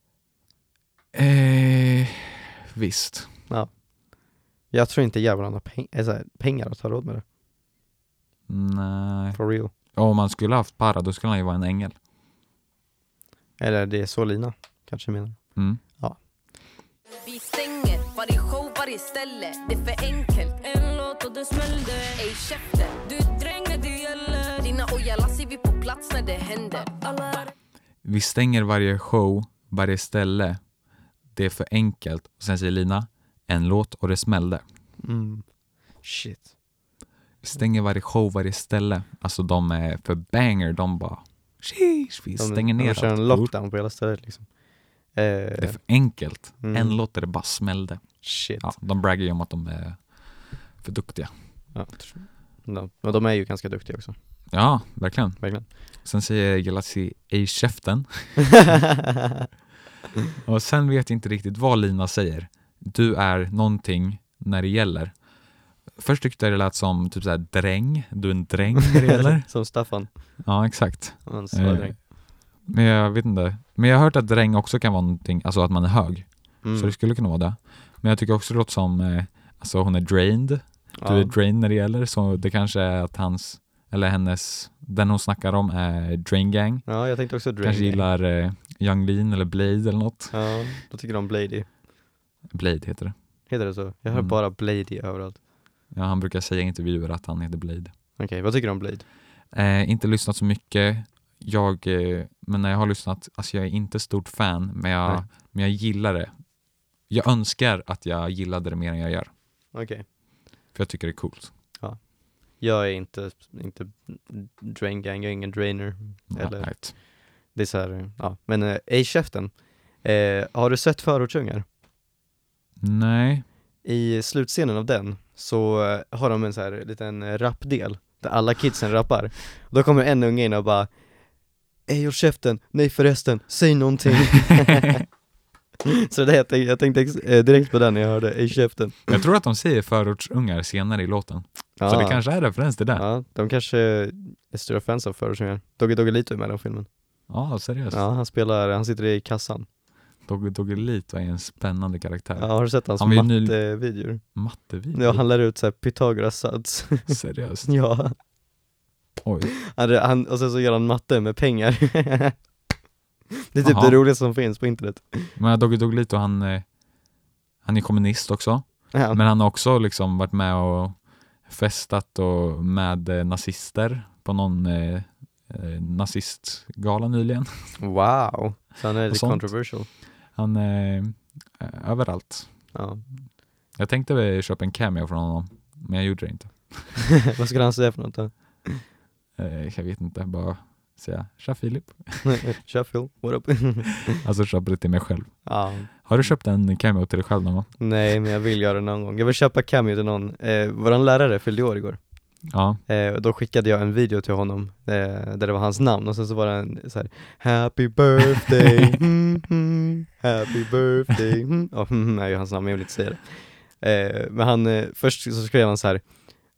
Eh, visst. Jag tror inte djävulen har peng- äh, så här, pengar att ha råd med det. Nej. Mm. For real. Om man skulle haft para, då skulle han ju vara en ängel. Eller det är så Lina kanske menar. Mm. Vi stänger varje show, varje istället, det är för enkelt En låt och det smällde Ey käften, Du dränger, det gäller dina och jag Lassie vi på plats när det händer Alla Vi stänger varje show, varje ställe. Det är för enkelt. Och sen säger Lina, en låt och det smällde. Mm. Shit. Vi stänger varje show, varje ställe. Alltså de är för banger. De bara, sheesh, vi De, stänger ner de kör allt. en lockdown på hela stället liksom. Det är Eh, för enkelt. Mm. En låt där det bara smällde. shit. Ja, de braggar ju om att de är för duktiga. Ja. De, men de är ju ganska duktiga också, Ja, verkligen. verkligen. Sen säger Galaxy i käften. Och sen vet jag inte riktigt vad Lina säger. Du är någonting när det gäller. Först tyckte jag det lät som typ såhär dräng. Du är en dräng när det gäller. Som Staffan, Ja, exakt. han Eh, svarade. Men jag vet inte. Men jag har hört att dräng också kan vara någonting, alltså att man är hög. Så Mm. det skulle kunna vara det. Men jag tycker också det låter som, eh, alltså hon är drained. Du är Ja. drained när det gäller. Så det kanske är att hans, eller hennes, den hon snackar om är drain gang. ja, jag tänkte också Drain. Kanske Gang. gillar eh, Young Lean eller Blade eller något. Ja, då tycker de Blady. Blade heter det. Heter det så? Jag hör Mm. bara Blady överallt. Ja, han brukar säga i intervjuer att han heter Blade. Okej, vad tycker du om Blade? Eh, inte lyssnat så mycket. Jag, eh, men när jag har lyssnat, alltså jag är inte stort fan, men jag, Nej. men jag gillar det. Jag önskar att jag gillade det mer än jag gör, Okej. för jag tycker det är coolt. Jag är inte, inte Drain Gang, jag är ingen drainer. Eller- Right. Det är så här, ja. Men eh, ej käften. Eh, har du sett Förortsungar? Nej. I slutscenen av den så eh, har de en så här liten eh, rapdel där alla kidsen rappar. Och då kommer en unge in och bara Ey håll käften, nej förresten, säg någonting. så det, jag, tänkte, jag tänkte ex- eh, direkt på den när jag hörde Ey käften. jag tror att de säger förortsungar senare i låten, Ah. så det kanske är referens till det. Ja, Ja, de kanske är stora fans av Förortsungar. Dogge Doggelito är med i den filmen. seriöst. Ja, han spelar, han sitter i kassan. Dogge Dogge Lito är en spännande karaktär. Ja, har du sett hans Han var ju ny- mattevideor? Mattevideo? Ja, han lär ut så här Pythagoras sats. Seriöst? ja. Oj. Han, han, och sen så gör han matte med pengar. det är typ Jaha. det roligaste som finns på internet. Men Dogge Doggelito, han, eh, han är kommunist också. Ja. Men han har också liksom varit med och festat och med eh, nazister på någon eh, eh, nazistgala nyligen. Wow. Så han är lite sånt. controversial. Han är eh, överallt. Ja. Jag tänkte väl köpa en cameo från honom, men jag gjorde det inte. Vad skulle han säga för något då? Eh, jag vet inte, bara säga tja Filip. Tja Phil, what up? Alltså köpa det till mig själv. ja. Har du köpt en cameo till dig själv någon gång? Nej men jag vill göra det någon gång. Jag vill köpa cameo till någon. Eh, våran lärare fyllde år igår. Ja. Eh, och då skickade jag en video till honom eh, där det var hans namn och sen så var det en så här Happy birthday, mm, mm, happy birthday, mm. Ja, mm, är ju hans namn, men jag vill inte säga det. Eh, men han, eh, först så skrev han så här